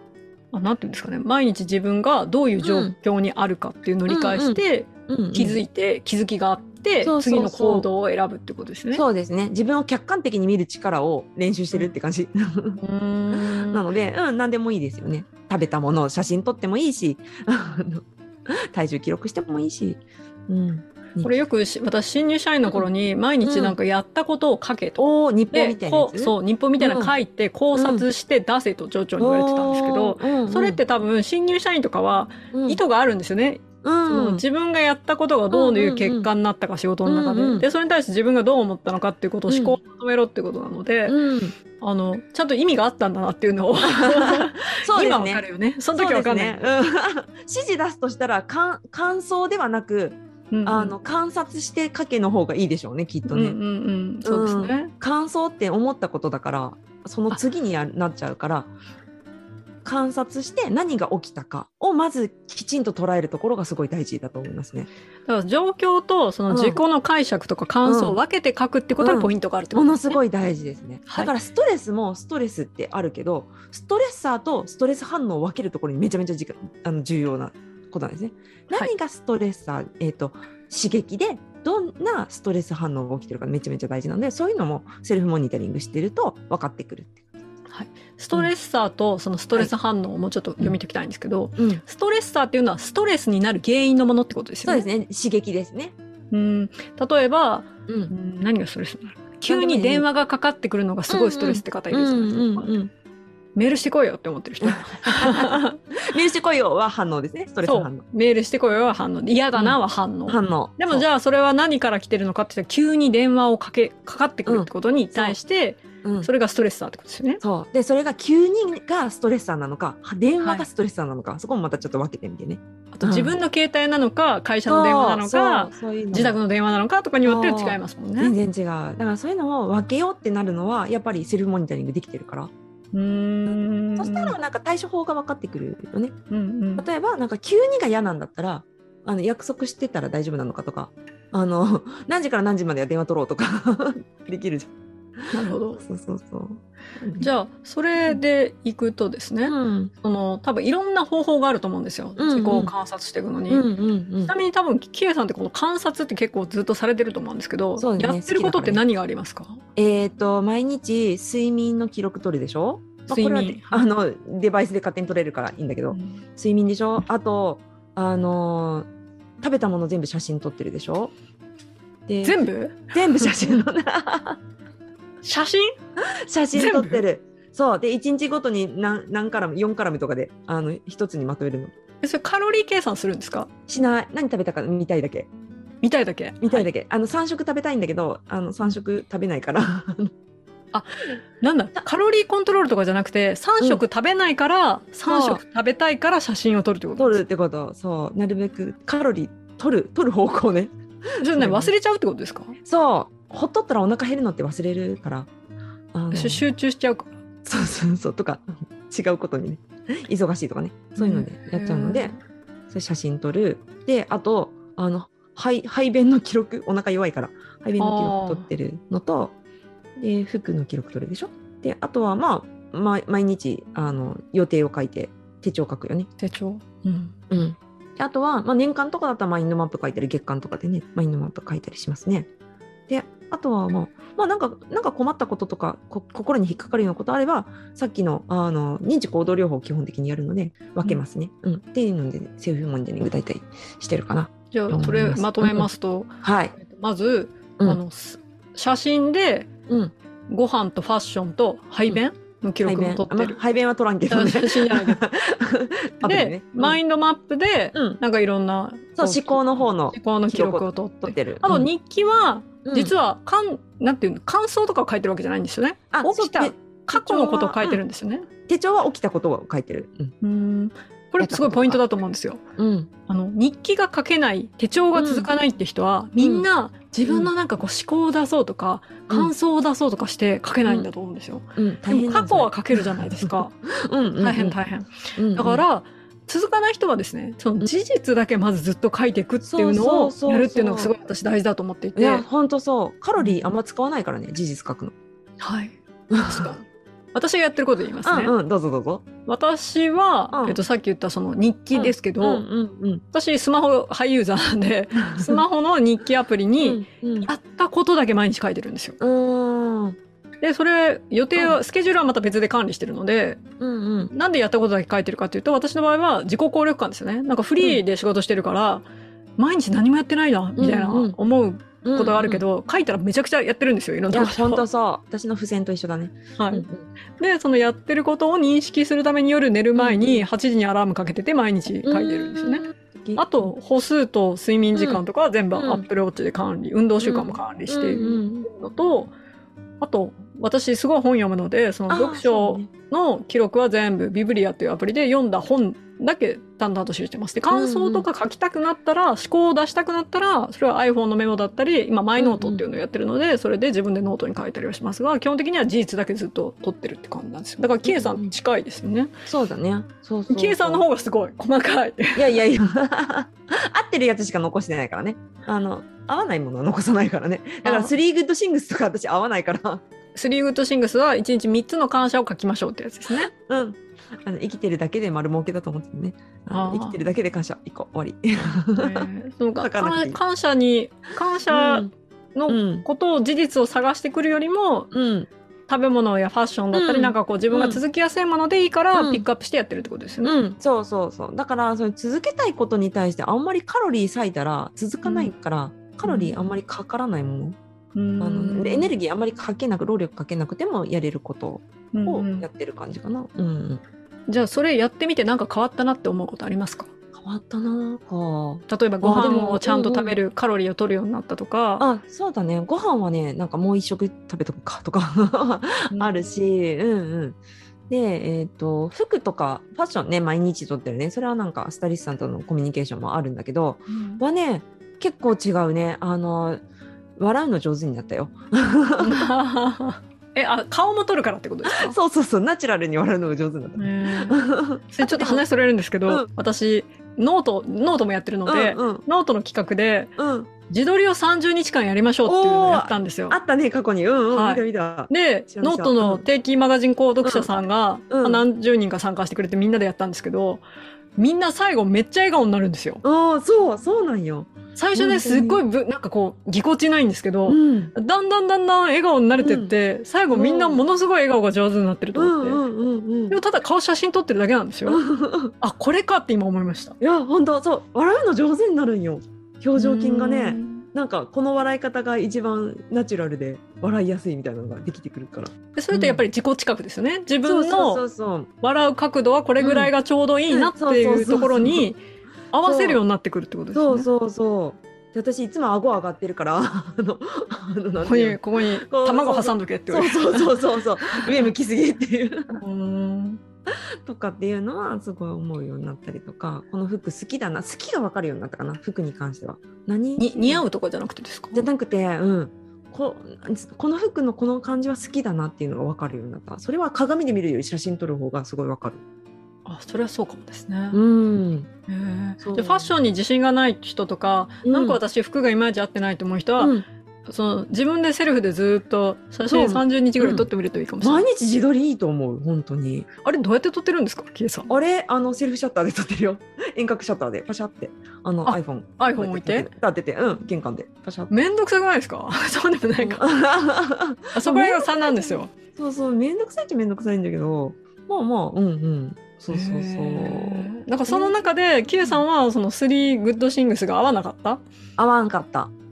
あなんていうんですかね、毎日自分がどういう状況にあるかっていうのを理解して、気づいて、気づきがあって、次の行動を選ぶってことですね。そうですね。自分を客観的に見る力を練習してるって感じ。なので、うん、何でもいいですよね。食べたものを写真撮ってもいいし、体重記録してもいいし。うん。これよく私新入社員の頃に毎日なんかやったことを書けと、うん、日報みたいなそう日報みたいな書いて考察して出せと上長に言われてたんですけど、うん、それって多分新入社員とかは意図があるんですよね。うん、自分がやったことがどういう結果になったか仕事の中で、うんうん、でそれに対して自分がどう思ったのかっていうことを思考をまとめろってことなので、うん、あのちゃんと意味があったんだなっていうのを そう、ね、今わかるよね。その時わかんない、ね。うん、指示出すとしたら感感想ではなくあの観察して書けの方がいいでしょうねきっとね。そうですね、感想って思ったことだからその次になっちゃうから観察して何が起きたかをまずきちんと捉えるところがすごい大事だと思いますね。だから状況とその自己の解釈とか感想を分けて書くってことにポイントがあるってことですね、うん。うん、ものすごい大事ですね。だからストレスもストレスってあるけど、ストレッサーとストレス反応を分けるところにめちゃめちゃあの重要なことなんですね。何がストレッサー、はい、えっ、ー、と刺激でどんなストレス反応が起きてるかめちゃめちゃ大事なのでそういうのもセルフモニタリングしてると分かってくるってはい、ストレッサーとそのストレス反応をもうちょっと読み解きたいんですけど、うん、ストレッサーっていうのはストレスになる原因のものってことですよね。そうですね。刺激ですね。うん。例えば、うん、何がストレスになる？急に電話がかかってくるのがすごいストレスって方いるじゃないですか。メールしてこいよって思ってる人。メールしてこいよは反応ですね。ストレス反応。メールしてこいよは反応。嫌だなは反応。うん、反応。でもじゃあそれは何から来てるのかって急に電話をかけ、かかってくるってことに対して、うん、それがストレッサーってことですよね。そう。で、それが急にがストレッサーなのか、電話がストレッサーなのか、はい、そこもまたちょっと分けてみてね。あと自分の携帯なのか、会社の電話なのか、自宅の電話なのかとかによって違いますもんね。全然違う。だからそういうのを分けようってなるのは、やっぱりセルフモニタリングできてるから。うんそしたらなんか対処法が分かってくるよね。うんうん、例えばなんか急にが嫌なんだったらあの約束してたら大丈夫なのかとかあの 何時から何時までは電話取ろうとか できるじゃん。なるほど。そうそうそう。じゃあそれでいくとですね、うん、その多分いろんな方法があると思うんですよ、うんうん、自己を観察していくのに、うんうんうん、ちなみに多分キエさんってこの観察って結構ずっとされてると思うんですけど、ね、やってることって何がありますか？えっ、ー、と毎日睡眠の記録取るでしょ？睡眠、まあ、あのデバイスで勝手に取れるからいいんだけど、うん、睡眠でしょ？あとあの食べたもの全部写真撮ってるでしょ？で全部？全部写真 写真？写真撮ってる。そう。で1日ごとに何何カラム4カラムとかであの一つにまとめるの。それカロリー計算するんですか？しない。何食べたか見たいだけ。見たいだけ？見たいだけ、はい、あの3食食べたいんだけどあの3食食べないから。あなんだ？カロリーコントロールとかじゃなくて3食食べないから、うん、3食食べたいから写真を撮るってこと？撮るってこと。そう。なるべくカロリー取る取る方向ね。じゃね。忘れちゃうってことですか？そうほっとったらお腹減るのって忘れるから。集中しちゃうか。そうそうそうとか違うことにね。忙しいとかね。そういうのでやっちゃうので、それ写真撮る。であとあの排排便の記録お腹弱いから排便の記録取ってるのとで服の記録取るでしょ。であとはまあ、ま、毎日あの予定を書いて手帳書くよね。手帳？うん、うん、あとは、まあ、年間とかだったらマインドマップ書いたり月間とかでねマインドマップ書いたりしますね。であとはまあ、まあ、なんか、なんか困ったこととか、心に引っかかるようなことあれば、さっきの、あの、認知行動療法を基本的にやるので、分けますね。うん。うん、っていうので、セルフモニタリング大体してるかな。じゃあ、それまとめますと、うん、はい。まず、あの、写真で、うん、ご飯とファッションと排便、の記録も取ってる。排便は取らんけどね。写真じゃないけど。で、マインドマップで、なんかいろんな、そう、思考の方の思考の記録を取ってる。あと日記は、実はかんなんていうの感想とかを書いてるわけじゃないんですよね。起きた過去のことを書いてるんですよね。手帳は起きたことを書いてる。うんこれすごいポイントだと思うんですよ。うん、あの日記が書けない手帳が続かないって人は、みんな自分のなんかこう思考を出そうとか、感想を出そうとかして書けないんだと思うんですよ。でも過去は書けるじゃないですか。大変大変。だから、続かない人はですねその事実だけまずずっと書いていくっていうのをやるっていうのがすごい私大事だと思っていて。いや本当そう。カロリーあんま使わないからね事実書くの。はい。確か私がやってること言いますね。うんうん、どうぞどうぞ。私は、うん、えっと、さっき言ったその日記ですけど、うんうんうん、私スマホハイユーザーなん。で、スマホの日記アプリに、やったことだけ毎日書いてるんですよ。で、それ、予定は、スケジュールはまた別で管理してるので、うんうん、なんでやったことだけ書いてるかっていうと、私の場合は自己効力感ですよね。なんかフリーで仕事してるから、毎日何もやってないな、みたいな思うことがあるけど、うんうん、書いたらめちゃくちゃやってるんですよいろんなこと本当そう。私の付箋と一緒だね。はい、うんうん、でそのやってることを認識するために夜寝る前に8時にアラームかけてて毎日書いてるんですよね、あと歩数と睡眠時間とかは全部アップルウォッチで管理、運動習慣も管理しているのと、あと私すごい本読むのでその読書の記録は全部ビブリアっていうアプリで読んだ本だけ淡々と記してます。で、感想とか書きたくなったら、うんうん、思考を出したくなったら、それは iPhone のメモだったり、今、マイノートっていうのをやってるので、うんうん、それで自分でノートに書いたりはしますが、基本的には事実だけずっと取ってるって感じなんですよ。だから、キエさん近いですよね。うんうん、そうだね。そうキエさんの方がすごい細かい。いやいやいや、合ってるやつしか残してないからね。あの、合わないものは残さないからね。だから、スリーグッドシングスとか私合わないから。スリーグッドシングスは1日3つの感謝を書きましょうってやつですね。うん。あの生きてるだけで丸儲けだと思ってね。生きてるだけで感謝。一個終わり、えー、そうか感謝に感謝のことを事実を探してくるよりも、うん、食べ物やファッションだったり、うん、なんかこう自分が続きやすいものでいいからピックアップしてやってるってことですよね。うん、そうそうそう。だからそれ続けたいことに対してあんまりカロリー割いたら続かないから、カロリーあんまりかからないもの。あのエネルギーあんまりかけなく労力かけなくてもやれることをやってる感じかな。うん、うん。じゃあそれやってみてなんか変わったなって思うことありますか？変わったな。か例えばご飯をちゃんと食べる、カロリーを取るようになったとかあそうだね。ご飯はねなんかもう一食食べとくかとか あるし、うん、うん。うんで、えっ、ー、と、服とかファッションね、毎日撮ってるね。それはなんかスタイリストさんとのコミュニケーションもあるんだけど、うん、はね、結構違うね。あの、笑うの上手になったよ。えあ顔も撮るからってことですか？そうそうそう。ナチュラルに笑うのが上手だった、えー、それちょっと話それるんですけど、うん、私ノートノートもやってるので、うんうん、ノートの企画で、うん、自撮りを30日間やりましょうっていうのをやったんですよ。あったね過去に。うんうん、はい、見た見た。でノートの定期マガジン購読者さんが、うん、何十人か参加してくれてみんなでやったんですけどみんな最後めっちゃ笑顔になるんですよ。ああそうそうなんよ。最初ねすっごいぶなんかこうぎこちないんですけど、うん、だんだんだんだん笑顔になれてって、うん、最後みんなものすごい笑顔が上手になってると思って、うんうんうんうん、でもただ顔写真撮ってるだけなんですよ。あこれかって今思いました。いや本当そう笑うの上手になるんよ表情筋がね。なんかこの笑い方が一番ナチュラルで笑いやすいみたいなのができてくるから。でそれってやっぱり自己近くですよね、自分の笑う角度はこれぐらいがちょうどいいなっていうところに合わせるようになってくるってことですね。そうそうそう。で私いつも顎上がってるから あのここにここに卵挟んどけって言われそうそうそうそう上向きすぎっていう とかっていうのはすごい思うようになったりとかこの服好きだな好きが分かるようになったかな服に関しては。何？に似合うとかじゃなくてですか？じゃなくてうん。ここの服のこの感じは好きだなっていうのが分かるようになった。それは鏡で見るより写真撮る方がすごい分かる。あそれはそうかもですね。うん。えファッションに自信がない人とか、うん、なんか私服がいまいち合ってないと思う人は、うん、その自分でセルフでずっと写真30日ぐらい撮ってみるといいかもしれない。毎日自撮りいいと思う本当に。あれどうやって撮ってるんですかキエさん？あれ？あのセルフシャッターで撮ってるよ。遠隔シャッターでパシャってあの iPhone。iPhone 置いて？立ててうん玄関でパシャ。めんどくさくないですか？そうでもないか。あそこら辺が3なんですよ。そうそうめんどくさいっちゃめんどくさいんだけどまあまあうんうん。そうそうそう。なんかその中で、キエさんはそのスリーグッドシングスが合わなかった？合わんかった。